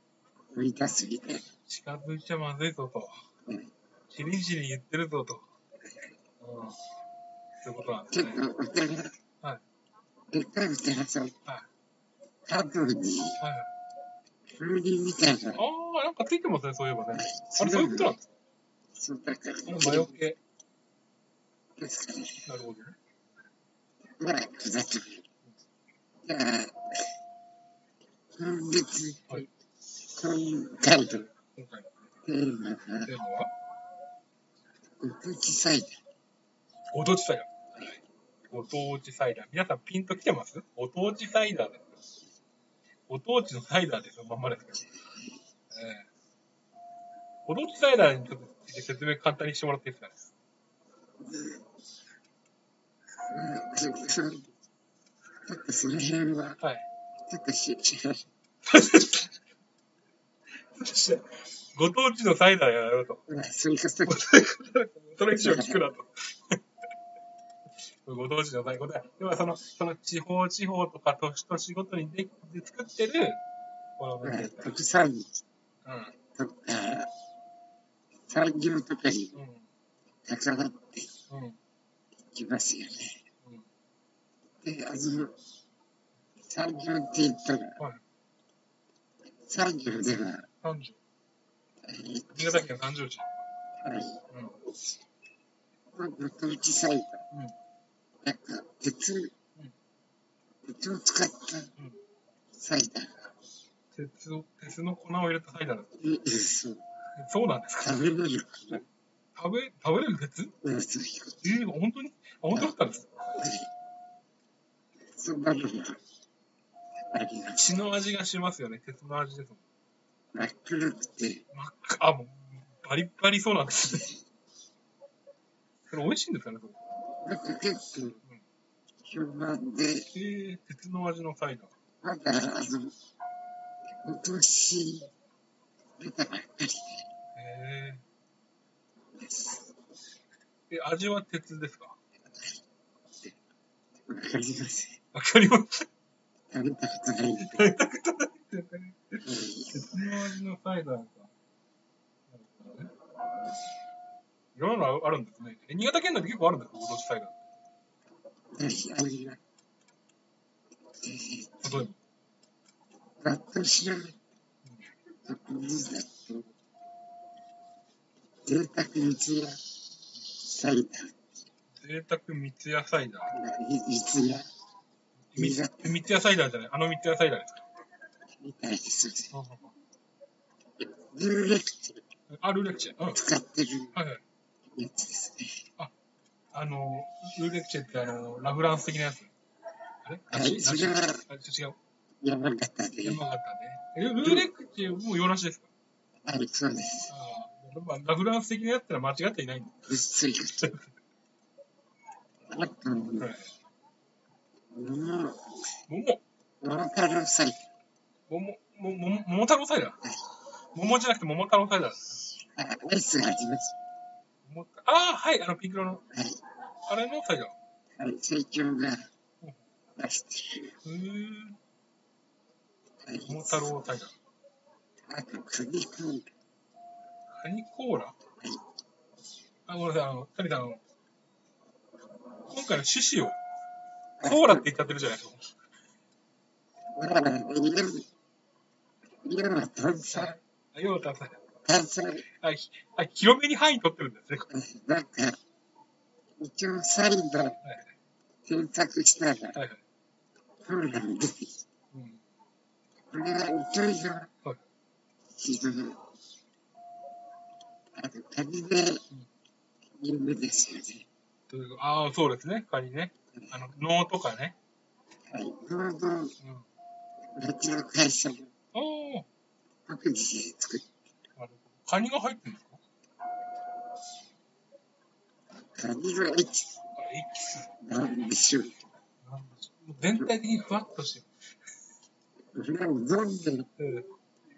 うん。追い出すみたいな。近づいちゃまずいぞとうん。しりじり言ってるぞと。うん。そういうことなんでちょすっね。とお寺、はでっかいお寺さん、はい。多分にはい。風鈴みたいな。ああ、なんかついてますね、そういえばね。あそれ、そういうことなんですかそうだから、あの魔除け。ですかね。なるほどね。まあ、ふざけじゃあ、今月、はい今回のテ今回のーマは、テーマは、告知祭だ。ご当地サイダー。ご当地サイダー。皆さんピンと来てますご当地サイダーですよ。ご当地のサイダーですよ、まんまですけど。ええご当地サイダーにちょっと説明簡単にしてもらっていいですかね。ちょっとそのちょっとその辺は、はい。ちょっとし、し ご当地のサイダーやろうと。まあそういうことで それ以上聞くなと。ご当地の在庫で、要はその、その地方地方とか都市都市ごとにでで作ってる、この、まなあんていうか特産うんとか、産業とかにう関わってん、うん、きますよね。で、あの、産業って言ったら、はい産業では、三条。えー新潟県三条市。はい、うん、まあご当地サイト、うんなんか鉄うん、鉄を使ったんサイダー鉄を、鉄の粉を入れたサイダーなんです。うんそう、そうなんですか食べ物かな。食べ、食べれる鉄うん、そういうことえー、本当にあ、本当だったんですかそんなのがあります。血の味がしますよね。鉄の味ですもん。真っ黒くて、真っ赤、あ、もう、バリッバリそうなんですね。それ美味しいんですかね、それ。なんか結構うん評判で、えー、鉄の味のサイダー。まだあの、今年出たばっかりへです。え。え、味は鉄ですか わかりません。わかります。食べたことないんで。鉄の味のサイダーか。いろんなのあるんですね。え新潟県内で結構あるんですかご当地サイダー。はい、あります。ことに。納得しない。特にだと、贅沢一夜、最大贅沢三ツ矢サイダー。い一夜、みいいな三ツ矢サイダーじゃないあの三ツ矢サイダーですかみたいです。あルーレットあ、ルーレクチェ。うん。使ってるはいはい。やつですね。あの、ルーレクチェってあの、ラブランス的なやつ。あれあはい違うそれはあ違う。山形で。山形ね。えルーレクチェも洋梨ですかはい、そうです。ああ、まあラブランス的なやつなら間違っていないんだ。うっすいと。あと、はい。桃、桃、桃太郎サイ桃、桃、桃桃太郎サイダー。桃じゃなくて桃太郎サイダー。ダー。あ、アイスがあります。桃ああ、はい、あのピンク色の。はい。あれのサイダー。はい、最強が出してる。うーん。はい、桃太郎サイダー。あと、首コンカニコーラあ、ごめんなさい、あの、カニさん、あの、今回の趣旨を、ロコーラって言っちゃってるじゃないですか。だから、色、色は炭酸、あ、よかった。炭酸、あ、ひあ広めに範囲取ってるんですね。なんか、一応サイダー検索したら、はいはい。コーラに出てきた。うん。これは勢いがはい、ひどい。あと、カニで、有名ですよね。というああ、そうですね、カニね。あの、脳とかね。はい、どうぞ、うん。町の会社もおー。独自で作っあのカニが入ってるんですかたカニのエキスあエキス。なんでしょう。なんだもう全体的にふわっとしてこれは飲んでる。うん。